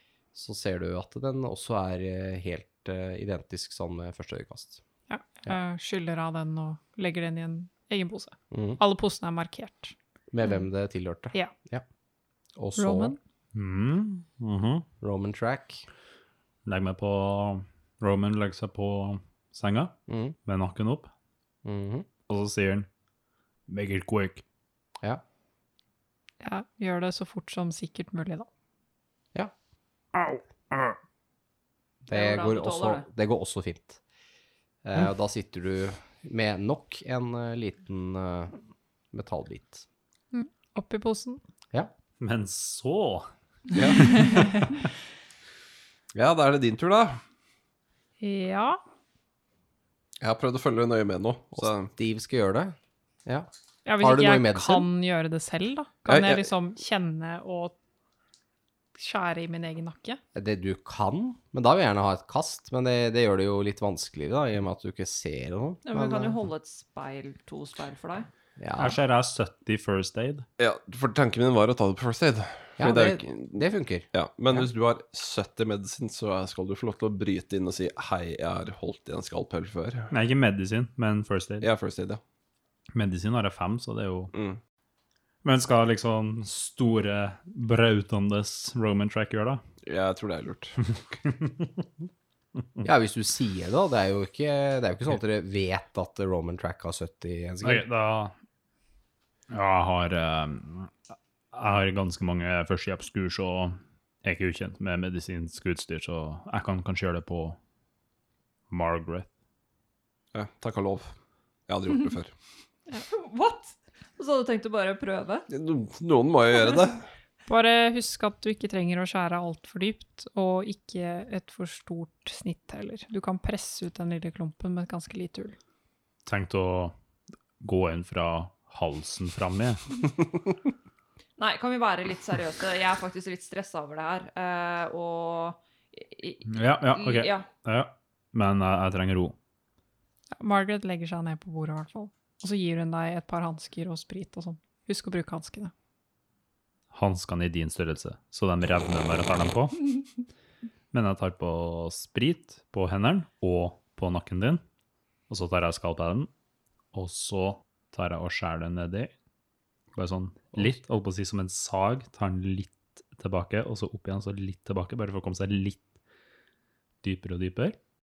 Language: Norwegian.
Så ser du at den også er eh, helt eh, identisk som med første øyekast. Ja. Jeg Eh, skyller av den og legger den i en egen pose. Mhm. Alle posene er markert. Med hvem det tilhørte. Mm. Ja. Og så Roman. Mm. mhm. Roman Track. Legg meg på Roman legger seg på senga Mhm, med nakken opp, mhm. og så sier han Make it quick. Ja. Ja, gjør det så fort som sikkert mulig, da. Det, Det går an går på tolv, også, er det går også fint. Mm. Eh, da sitter du med nok en eh, liten eh, metallbit. Opp i posen. Men så Ja. ja, da er det din tur, da. Ja. Jeg har prøvd å følge nøye med nå. Og Så Steve skal gjøre det. Ja. ja hvis Har du ikke noe i jeg medisin? kan gjøre det selv, da. Kan Ja, jeg ja. liksom kjenne og skjære i min egen nakke? Eh, Det du kan, men da vil jeg gjerne ha et kast. Men det, det gjør det jo litt vanskeligere, da, i og med at du ikke ser noe. Ja, men du kan eh, jo holde et speil, to speil for deg. ja. Her ser jeg 70 first aid. ja, for tanken min var å ta det på first aid. Ja, Fordi det er jo det, ikke- det funker. Ja, men hvis du har 70 medisin, så skal du få lov til å bryte inn og si 'hei, jeg har holdt i en skalpell før'. Nei, ikke medisin, men first aid. Jeg er first aid, ja. Medisin har jeg fem, så det er jo Mm. Men skal liksom store, brautandes Roman track gjøre det? Jeg tror det er lurt. Mm. Ja, hvis du sier det, da. Det er jo ikke, det er jo ikke sånn at dere vet at Roman Track har 70 en sekund. Ok, da Ja, jeg har eh, Jeg har ganske mange førstehjelpskurs, og jeg er ikke ukjent med medisinsk utstyr, så jeg kan kanskje gjøre det på Margaret. Ja, takk og lov. Jeg hadde gjort det før. What?! Og så hadde du tenkt å bare prøve? No- Noen må jo gjøre det. Bare husk at du ikke trenger å skjære altfor dypt, og ikke et for stort snitt heller. Du kan presse ut den lille klumpen med et ganske lite hull. Tenkt å gå inn fra halsen fram i. Nei, kan vi være litt seriøse? Jeg er faktisk litt stressa over det her. eh, og i- i- Ja, ja, OK. Ja. Ja. Men eh, jeg, jeg trenger ro. Ja, Margaret legger seg ned på bordet, i hvert fall. Og så gir hun deg et par hansker og sprit og sånn. Husk å bruke hanskene. hanskene i din størrelse, så de revner når jeg tar dem på. Men jeg tar på sprit på hendene og på nakken din, og så tar jeg skalpellen, og så tar jeg og skjærer den nedi. Bare sånn litt, holdt på å si som en sag, tar den litt tilbake, og så opp igjen, så litt tilbake, bare for å komme seg litt dypere og dypere.